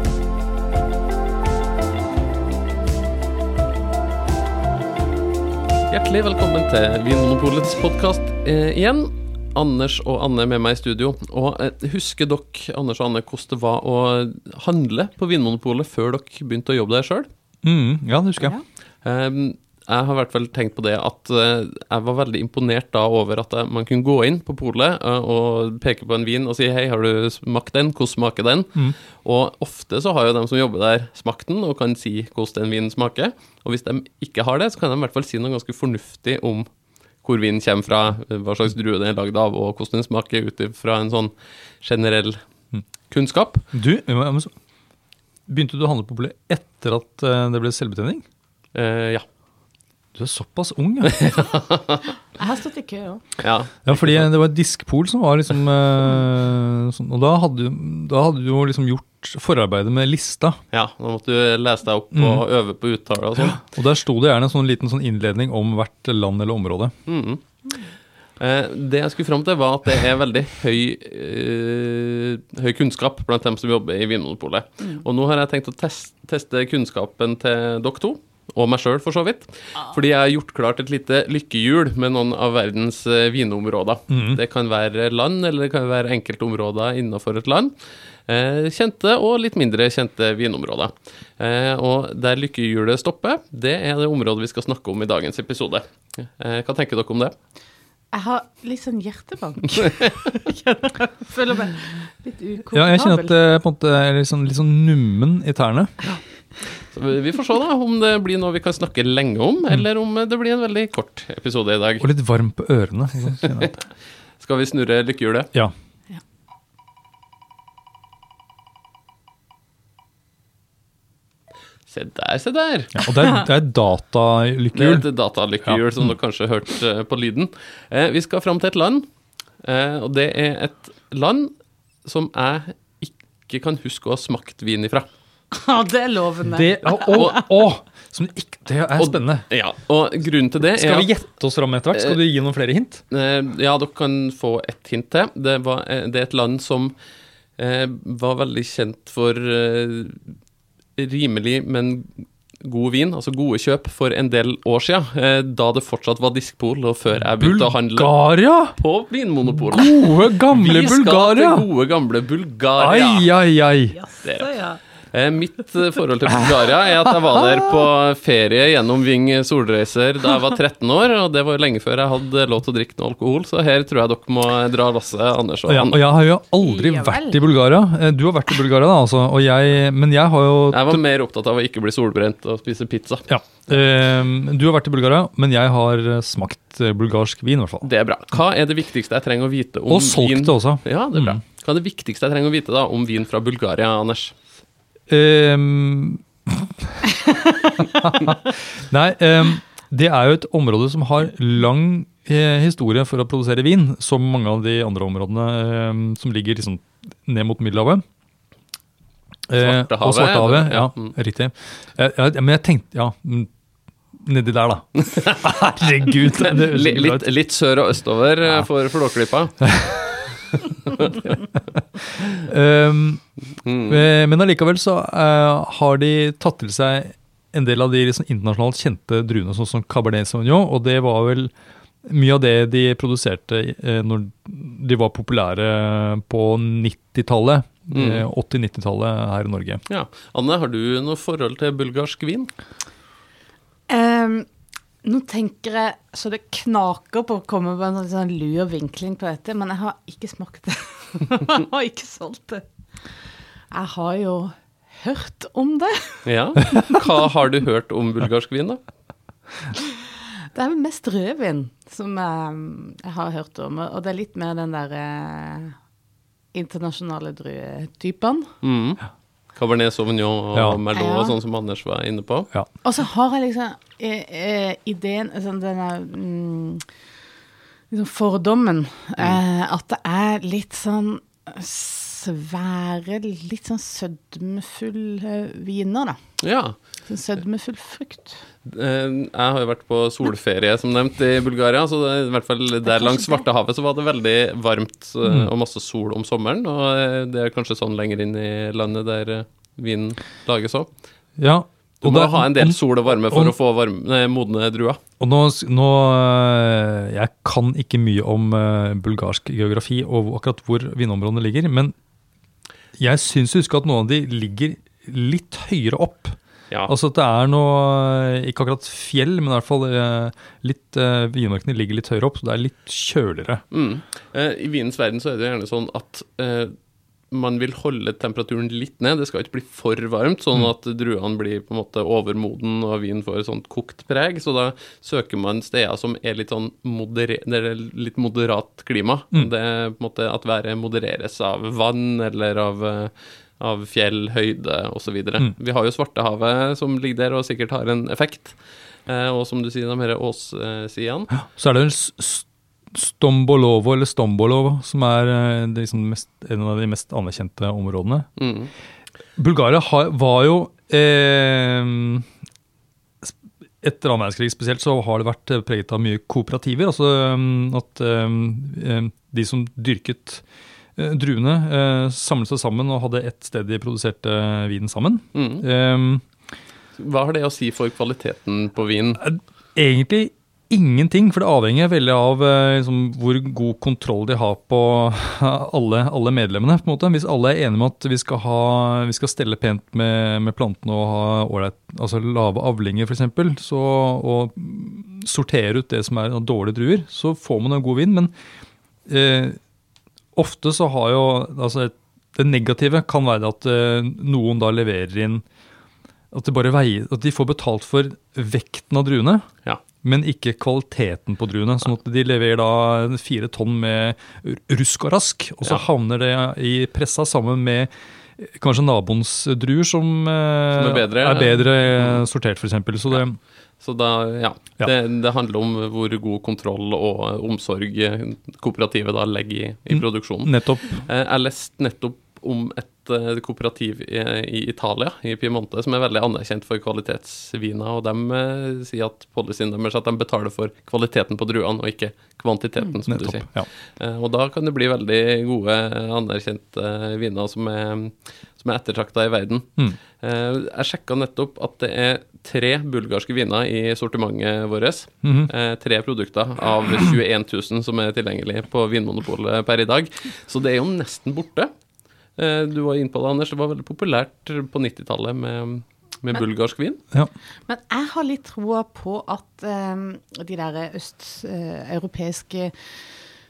Hjertelig velkommen til Vinmonopolets podkast eh, igjen. Anders og Anne med meg i studio. Og eh, Husker dere Anders og Anne, hvordan det var å handle på Vinmonopolet før dere begynte å jobbe der sjøl? Mm, ja, det husker jeg. Um, jeg har i hvert fall tenkt på det at uh, jeg var veldig imponert da over at man kunne gå inn på polet uh, og peke på en vin og si hei, har du smakt den, hvordan smaker den? Mm. Og ofte så har jo de som jobber der, smakt den og kan si hvordan den vinen smaker. Og hvis de ikke har det, så kan de i hvert fall si noe ganske fornuftig om hvor vinen kommer fra, hva slags drue den er lagd av, og hvordan den smaker ut fra en sånn generell Mm. kunnskap. Du, begynte du å handle på polet etter at eh, det ble selvbetjening? Eh, ja. Du er såpass ung, ja. Jeg har stått i kø òg. ja. ja fordi det var et diskpol som var liksom eh, sånn, Og da hadde, du- da hadde du jo liksom gjort forarbeidet med lista. Ja, da måtte du lese deg opp og øve på uttale og sånn. Og der sto det gjerne en sånn liten sånn innledning om hvert land eller område. Mhm. Eh, det jeg skulle fram til, var at det er veldig høy, eh, høy kunnskap blant dem som jobber i Vinmonopolet. Og nå har jeg tenkt å test, teste kunnskapen til dere to, og meg sjøl for så vidt. Fordi jeg har gjort klart et lite lykkehjul med noen av verdens vinområder. vinområder. Det kan være land, eller det kan være enkeltområder innenfor et land. Eh, kjente og litt mindre kjente vinområder. Eh, og der lykkehjulet stopper, det er det området vi skal snakke om i dagens episode. Eh, hva tenker dere om det? Jeg har litt sånn hjertebank. Jeg føler meg litt ukomfortabel. Ja, jeg kjenner at det på en måte er litt sånn, litt sånn nummen i tærne. Så vi- får se da om det blir noe vi kan snakke lenge om, eller om det blir en veldig kort episode i dag. Og litt varm på ørene. Jeg Skal vi snurre lykkehjulet? Ja. Se der, se der. ja. Og det er, det er Det er datalykkehjul. Ja. som dere kanskje har hørt eh, på lyden. Eh, vi skal fram til et land, eh, og det er et land som jeg ikke kan huske å ha smakt vin ifra. Ja, det er lovende. Det, å, å, å, som ikke, det er Og- spennende. Ja, og grunnen til det er Skal vi gjette oss fram etter hvert? Skal du gi noen flere hint? Eh, Ja, dere kan få et hint til. Det, var, eh, det er et land som eh, var veldig kjent for eh, rimelig, men god vin, altså gode kjøp, for en del år siden. Eh, da det fortsatt var diskpol, og før jeg begynte å handle Bulgaria! på Vinmonopolet. Gode, gamle Bulgaria! Vi skal Bulgaria! til gode, gamle Bulgaria. Ai, ai, ai. Jaså, ja. Eh, Mitt eh, forhold til Bulgaria er at jeg var der på ferie gjennom Ving solreiser da jeg var 13 år, og det var lenge før jeg hadde lov til å drikke noe alkohol, så her tror jeg dere må dra lasset, Anders og ja, og jeg har jo aldri Javel. vært i Bulgaria. Eh, Du har vært i Bulgaria, da, altså. Og jeg, men jeg har jo Jeg var mer opptatt av å ikke bli solbrent og spise pizza. ja. Eh, Du har vært i Bulgaria, men jeg har eh, smakt eh, bulgarsk vin, i hvert fall. Det er bra. Hva er det viktigste jeg trenger å vite om vin? Og solgt det også. Ja, det er bra. Mm. Hva er det viktigste jeg trenger å vite da om vin fra Bulgaria, Anders? Ehm, Nei, um, det er jo et område som har lang eh, historie for å produsere vin, som mange av de andre områdene ehm, som ligger liksom ned mot Middelhavet. Eh, Svartehavet, og Svartehavet, ja, Ja, mm. riktig. Eh, ja, men jeg tenkte, ja mm, Nedi der, da. Herregud. Litt, litt, litt sør og østover eh, Ja. for Flåklypa. Ehm, Mm. Eh, Men allikevel så uh, har de tatt til seg en del av de liksom internasjonalt kjente druene, sånn som Cabernet Sauvignon, og det var vel mye av det de produserte uh, når de var populære på 90-tallet. Mm. Uh, 80-90-tallet her i Norge. Ja. Anne, har du noe forhold til bulgarsk vin? Ehm, nå tenker jeg så det knaker på å komme på en sånn lur vinkling på dette, men jeg har ikke smakt det. jeg har ikke solgt det. Jeg har jo hørt om det. Ja. Hva har du hørt om bulgarsk vin, da? Det er vel mest rødvin som jeg, jeg har hørt om, og det er litt mer den der eh, internasjonale druetypen. Mm. Cabernet Sauvignon og Ja. Merlot, Ja. sånn som Anders var inne på. Ja. Og så har jeg liksom eh, eh, ideen sånn denne mm, liksom fordommen. Eh, at det er litt sånn svære, litt sånn sødmefull viner, da. Ja. Sånn sødmefull frukt. Eh, Jeg har jo vært på solferie, som nevnt, i Bulgaria. Så det, i hvert fall der langs. Svartehavet så var det veldig varmt eh, Mm. og masse sol om sommeren. Og eh, det er kanskje sånn lenger inn i landet der eh, vinen lages òg. Ja. Du må ha en del sol og varme for og, å få varme, nei, modne druer. Og nå, nå Jeg kan ikke mye om bulgarsk geografi og akkurat hvor vindområdene ligger, men jeg syns å huske at noen av de ligger litt høyere opp. Ja. Altså at det er noe Ikke akkurat fjell, men i hvert fall øh, litt øh, Vinmarkene ligger litt høyere opp, så det er litt kjøligere. Mm. Eh, I vinens verden så er det gjerne sånn at eh, man vil holde temperaturen litt ned. Det skal ikke bli for varmt, sånn at druene blir på en måte overmoden og vinen får et sånt kokt preg. Så da søker man steder som er litt sånn modere, det er litt moderat klima. Mm. Det er på en måte at været modereres av vann eller av eh, av fjell, høyde osv. Mm. Vi har jo Svartehavet som ligger der og sikkert har en effekt. Eh, og som du sier, de her åssidene. Så er det en Stombolovo, eller Stombolovo, som er liksom mest, en av de mest anerkjente områdene. Mm. Bulgaria har, var jo eh, Etter annen verdenskrig spesielt så har det vært eh, preget av mye kooperativer. Altså um, at um, um, de som dyrket eh, druene, eh, samlet seg sammen og hadde ett sted de produserte vinen sammen. Mm. Hva har det å si for kvaliteten på vin? egentlig ingenting, for det avhenger veldig av eh, liksom, hvor god kontroll de har på alle, alle medlemmene. på en måte. Hvis alle er enige om at vi skal, ha, vi skal stelle pent med, med plantene og ha ålreit, altså lave avlinger f.eks., og sortere ut det som er dårlige druer, så får man en god vind. Men eh, ofte så har jo altså, Det negative kan være at eh, noen da leverer inn at, veier, at de får betalt for vekten av druene, Ja. Men ikke kvaliteten på druene. Sånn at de leverer da fire tonn med rusk og rask, og så Ja. havner det i pressa sammen med kanskje naboens druer som, eh, Som er bedre. er bedre eh, sortert, f.eks. Så det, Så da, ja. Ja. Det, det handler om hvor god kontroll og omsorg kooperativet da legger i, i Mm. produksjonen. nettopp Eh, Jeg leste nettopp om et eh, kooperativ i, i Italia, i Piemonte, som er veldig anerkjent for kvalitetsviner. Og de eh, sier at policyen deres er at de betaler for kvaliteten på druene, og ikke kvantiteten, som du sier. ja. Eh, Og da kan det bli veldig gode, anerkjente viner som er, som er ettertrakta i verden. Mm. Eh, Jeg sjekka nettopp at det er tre bulgarske viner i sortimentet vårt. Mhm. Eh, Tre produkter av 21 000 som er tilgjengelig på Vinmonopolet per i dag. Så det er jo nesten borte. Eh, Du var inne på det, Anders. Det var veldig populært på 90-tallet med, med Men- bulgarsk vin. Men jeg har litt troa på at um, de der østeuropeiske